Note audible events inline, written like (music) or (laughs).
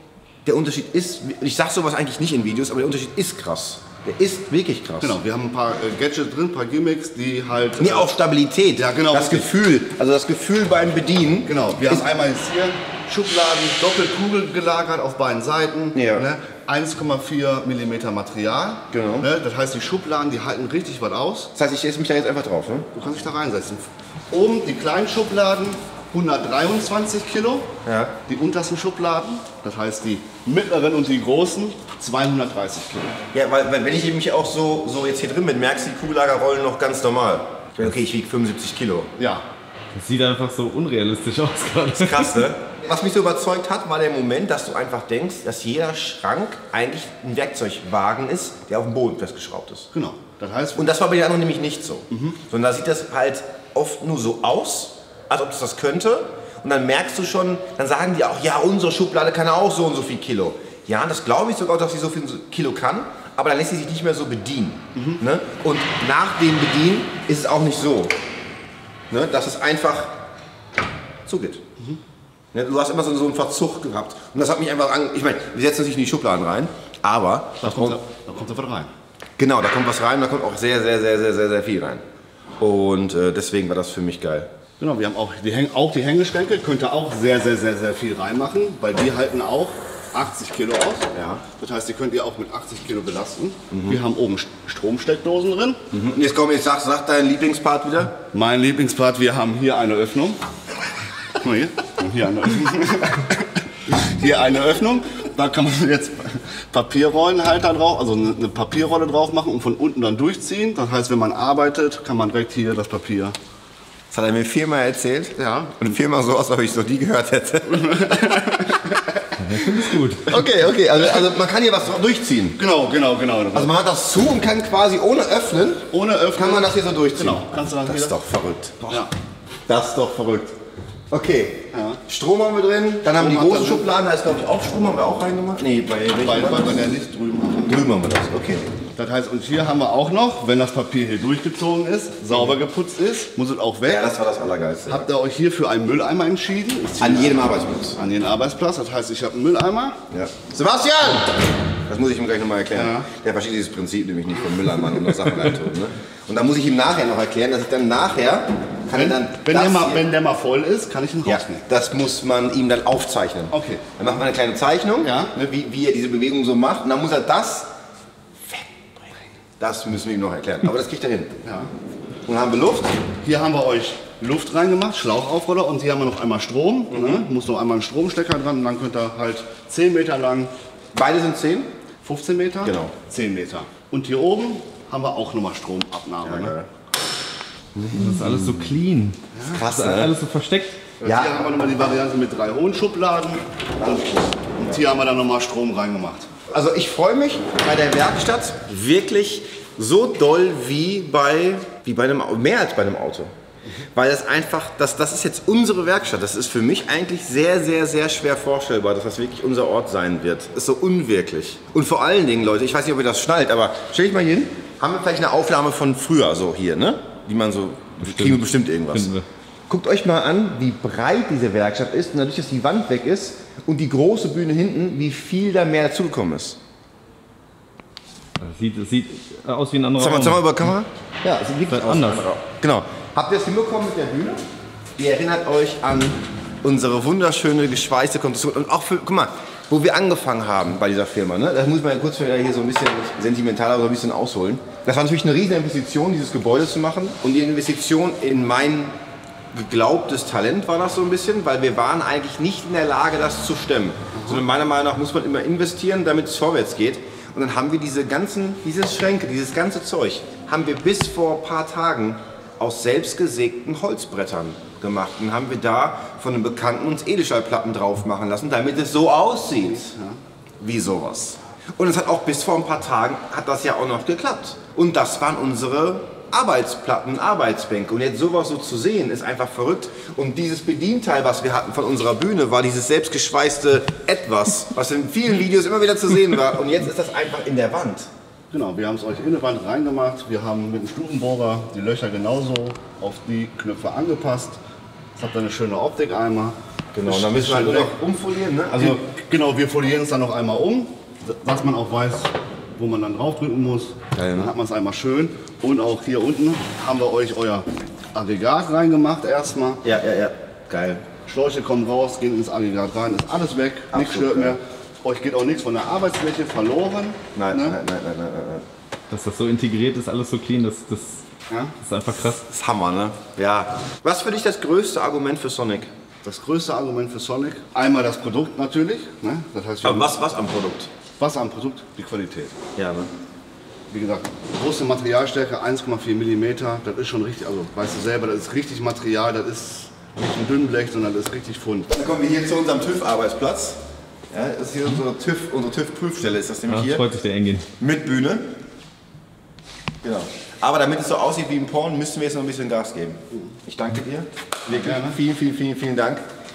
Der Unterschied ist, ich sage sowas eigentlich nicht in Videos, aber der Unterschied ist krass. Der ist wirklich krass. Genau, wir haben ein paar äh, Gadgets drin, ein paar Gimmicks, die halt. Nee, auch Stabilität. Ja, genau, Das richtig. Gefühl, also das Gefühl beim Bedienen. Genau, wir haben einmal jetzt hier Schubladen, Doppelkugel gelagert auf beiden Seiten. Ja. Ne? 1,4 mm Material. Genau. Ne? Das heißt, die Schubladen, die halten richtig was aus. Das heißt, ich setze mich da jetzt einfach drauf. Ne? Du kannst dich da reinsetzen. Oben die kleinen Schubladen 123 Kilo. Ja. Die untersten Schubladen, das heißt die mittleren und die großen, 230 Kilo. Ja, weil, weil wenn ich mich auch so, so jetzt hier drin bin, merkst du, die Kugellagerrollen noch ganz normal. Okay, ich wiege 75 Kilo. Ja, Das sieht einfach so unrealistisch aus (laughs) gerade. Krass, ne? Was mich so überzeugt hat, war der Moment, dass du einfach denkst, dass jeder Schrank eigentlich ein Werkzeugwagen ist, der auf dem Boden festgeschraubt ist. genau. Das heißt, Und das war bei den anderen nämlich nicht so. Sondern da sieht das halt oft nur so aus, als ob es das könnte. Und dann merkst du schon, dann sagen die auch, ja, unsere Schublade kann auch so und so viel Kilo. Ja, das glaube ich sogar, dass sie so viel Kilo kann, aber dann lässt sie sich nicht mehr so bedienen. Ne? Und nach dem Bedienen ist es auch nicht so, ne? dass es einfach zugeht. Ne? Du hast immer so, so einen Verzug gehabt. Und das hat mich einfach an. Ich meine, wir setzen uns nicht in die Schubladen rein, aber da kommt, da, da kommt was rein. Genau, da kommt was rein, da kommt auch sehr, sehr, sehr, sehr, sehr, sehr viel rein. Und äh, deswegen war das für mich geil. Genau, wir haben auch die, Häng auch die Hängeschränke, könnt ihr auch sehr, sehr, sehr, sehr viel reinmachen, weil die halten auch 80 Kilo aus. Ja. Das heißt, die könnt ihr auch mit 80 Kilo belasten. Wir haben oben St- Stromsteckdosen drin. Und jetzt komm, jetzt sag, sag deinen Lieblingspart wieder. Mein Lieblingspart, wir haben hier eine Öffnung. Guck mal hier, haben hier eine Öffnung. (laughs) hier eine Öffnung. Da kann man jetzt Papierrollenhalter drauf, also eine Papierrolle drauf machen und von unten dann durchziehen. Das heißt, wenn man arbeitet, kann man direkt hier das Papier. Das hat er mir viermal erzählt. Ja. Und viermal so, als ob ich es noch nie gehört hätte. (laughs) Ist gut. Okay, okay. Also, also man kann hier was durchziehen. Genau, genau, genau. Also man hat das zu und kann quasi ohne öffnen, ohne Öffnung. kann man das hier so durchziehen. Genau, kannst du dann das hier- ist doch verrückt. Ja. Das ist doch verrückt. Okay. Ja. Strom haben wir drin. Dann haben Strom die großen. Schubladen, da ist glaube ich auch Strom, haben wir auch reingemacht. Nee, bei, ja nicht drüben. Drüben haben wir das, okay. Das heißt, und hier haben wir auch noch, wenn das Papier hier durchgezogen ist, sauber geputzt ist, muss es auch weg. Ja, das war das Allergeilste. Habt ihr euch hier für einen Mülleimer entschieden? An jedem Arbeitsplatz. An jedem Arbeitsplatz. Das heißt, ich habe einen Mülleimer. Ja. Sebastian! Das muss ich ihm gleich nochmal erklären. Ja. Der versteht dieses Prinzip nämlich nicht vom Mülleimann und noch Sachen reintun. Ne? Und da muss ich ihm nachher noch erklären, dass ich dann nachher kann er dann Wenn der, mal, wenn der mal voll ist, kann ich ihn ja, rausnehmen. das muss man ihm dann aufzeichnen. Okay. Dann macht man eine kleine Zeichnung, Ja. ne, wie, wie er diese Bewegung so macht. Und dann muss er das wegbringen. Das müssen wir ihm noch erklären. Aber das kriegt er hin. (laughs) Ja. Und dann haben wir Luft. Hier haben wir euch Luft reingemacht, Schlauchaufroller und hier haben wir noch einmal Strom. Ne? Muss noch einmal ein Stromstecker dran und dann könnt ihr halt 10 Meter lang, Beide sind 10. 15 Meter, Genau. 10 Meter. Und hier oben haben wir auch nochmal Stromabnahme. ne? Das ist alles so clean. Krass, Das ist ne? alles so versteckt. Ja. Hier haben wir nochmal die Variante mit drei hohen Schubladen und, und hier haben wir dann nochmal Strom reingemacht. Also ich freue mich bei der Werkstatt wirklich so doll wie bei, wie bei einem mehr als bei einem Auto. Weil das einfach, das, das ist jetzt unsere Werkstatt. Das ist für mich eigentlich sehr, sehr, sehr schwer vorstellbar, dass das wirklich unser Ort sein wird. Ist so unwirklich. Und vor allen Dingen, Leute, ich weiß nicht, ob ihr das schnallt, aber stell dich mal hier hin. Haben wir vielleicht eine Aufnahme von früher so hier, ne? Die man so, kriegen wir bestimmt irgendwas. Guckt euch mal an, wie breit diese Werkstatt ist und dadurch, dass die Wand weg ist und die große Bühne hinten, wie viel da mehr dazugekommen ist. Das sieht, das sieht aus wie ein anderer Sag mal, Raum. sag mal über Kamera. Ja, es sieht wirklich aus. anders. Genau. Habt ihr es hinbekommen mit der Bühne? Die erinnert euch an unsere wunderschöne geschweißte Konstruktion und auch für, guck mal, wo wir angefangen haben bei dieser Firma, ne? das muss man ja kurz hier so ein bisschen sentimental, aber so ein bisschen ausholen. Das war natürlich eine riesen Investition, dieses Gebäude zu machen und die Investition in mein geglaubtes Talent war das so ein bisschen, weil wir waren eigentlich nicht in der Lage, das zu stemmen. Sondern meiner Meinung nach muss man immer investieren, damit es vorwärts geht. Und dann haben wir diese ganzen, diese Schränke, dieses ganze Zeug, haben wir bis vor ein paar Tagen aus selbstgesägten Holzbrettern gemacht. Und haben wir da von einem Bekannten uns Edelstahlplatten drauf machen lassen, damit es so aussieht wie sowas. Und es hat auch bis vor ein paar Tagen hat das ja auch noch geklappt. Und das waren unsere Arbeitsplatten, Arbeitsbänke. Und jetzt sowas so zu sehen, ist einfach verrückt. Und dieses Bedienteil, was wir hatten von unserer Bühne, war dieses selbstgeschweißte Etwas, was in vielen Videos immer wieder zu sehen war. Und jetzt ist das einfach in der Wand. Genau, wir haben es euch in die Wand reingemacht. Wir haben mit dem Stufenbohrer die Löcher genauso auf die Knöpfe angepasst. Es hat eine schöne Optik einmal. Genau, und dann müssen wir halt nur noch umfolieren. Ne? Also genau, wir folieren es dann noch einmal um, dass man auch weiß, wo man dann draufdrücken muss. Ja, ja. Dann hat man es einmal schön. Und auch hier unten haben wir euch euer Aggregat reingemacht erstmal. ja, ja, ja, geil. Schläuche kommen raus, gehen ins Aggregat rein, ist alles weg, nichts Absolut, stört mehr. ja. Euch geht auch nichts von der Arbeitsfläche verloren. Nein, ne? nein, nein, nein, nein, nein, nein. Dass das so integriert ist, alles so clean, das, das, Ja? das ist einfach krass. Das ist Hammer, ne? Ja. Was für dich das größte Argument für Sonic? Das größte Argument für Sonic, einmal das Produkt natürlich. Ne? Das heißt, Aber was, was am Produkt? was am Produkt? Die Qualität. Ja, ne? Wie gesagt, große Materialstärke, 1,4 mm, das ist schon richtig, also weißt du selber, das ist richtig Material, das ist nicht ein Dünnblech, sondern das ist richtig Fund. Dann kommen wir hier zu unserem TÜV-Arbeitsplatz. Ja, das ist hier unsere TÜV, unsere TÜV-Prüfstelle ist das nämlich Ja, hier. freut sich der Engin. Mit Bühne. Genau. Aber damit es so aussieht wie im Porn, müssen wir jetzt noch ein bisschen Gas geben. Ich danke dir. Wirklich. Gerne. Vielen, vielen, vielen, vielen Dank.